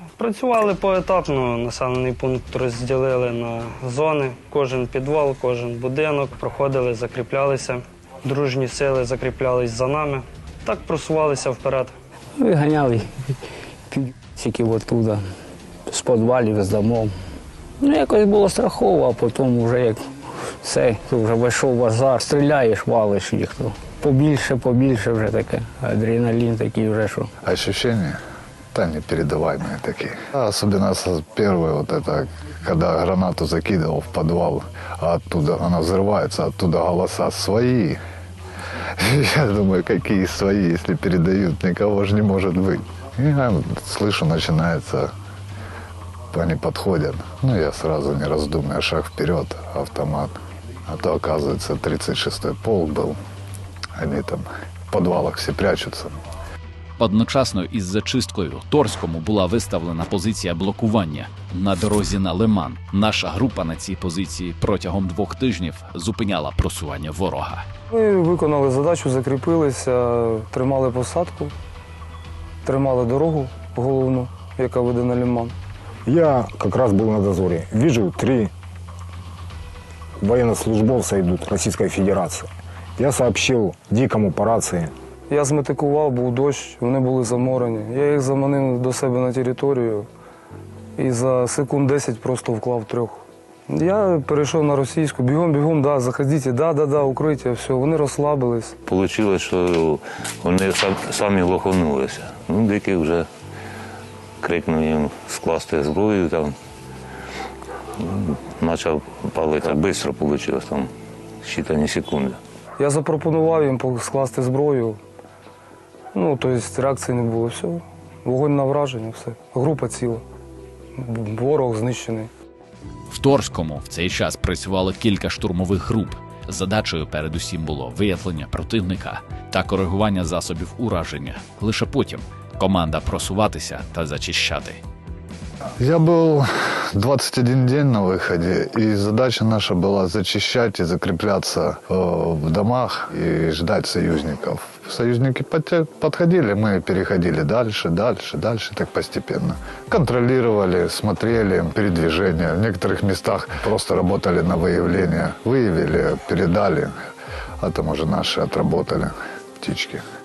Працювали поетапно, населений пункт розділили на зони. Кожен підвал, кожен будинок проходили, закріплялися. Дружні сили закріплялись за нами. Так просувалися вперед. Виганяли тільки оттуда, Подвалів з домом. Ну, якось було страхово, а потім вже як все, ти вже вийшов в азар, стріляєш, валиш їх. То побільше, побільше вже таке. Адреналін такий вже що. Ощущення? Та непередаваемые такие. Особенно первое вот это, когда гранату закидывал в підвал, а оттуда она взрывается, оттуда голоса свої. Я думаю, какие свої, якщо передають, нікого ж не может быть. І я слышу, начинается что они подходят. Ну, я сразу, не раздумывая, шаг вперед, автомат. А то, оказывается, 36-й полк был. Они там в подвалах все прячутся. Одночасно із зачисткою Торському була виставлена позиція блокування на дорозі на Лиман. Наша група на цій позиції протягом двох тижнів зупиняла просування ворога. Ми виконали задачу, закріпилися, тримали посадку, тримали дорогу головну, яка веде на Лиман. Я как раз был на дозоре. Вижу, три военнослужбовца идут Российской Федерации. Я сообщил Дикому по рации. Я зметикував, був дощ, вони були заморені. Я їх заманив до себе на територію і за секунд 10 просто вклав трьох. Я перейшов на російську, бігом, бігом, да, заходіть, да, да, да, укриття, все, вони розслабились. Получилось, що вони сам- самі лоханулися. Ну, дикий вже крикнув їм скласти зброю там. Почав палити. Швидко вийшло, там щитані секунди. Я запропонував їм скласти зброю. Ну, тобто реакції не було. Все. Вогонь на враження, все. Група ціла. Ворог знищений. В Торському в цей час працювало кілька штурмових груп. Задачею передусім було виявлення противника та коригування засобів ураження. Лише потім команда просуватися та зачищати. Я был 21 день на виході, і задача наша була зачищати і закріплятися е, в домах і ждать союзників. Союзники підходили, ми переходили далі, далі, далі, так постепенно. Контролировали, смотрели передвижения. В некоторых містах просто работали на выявление. Виявили, передали, а там уже наши отработали птички.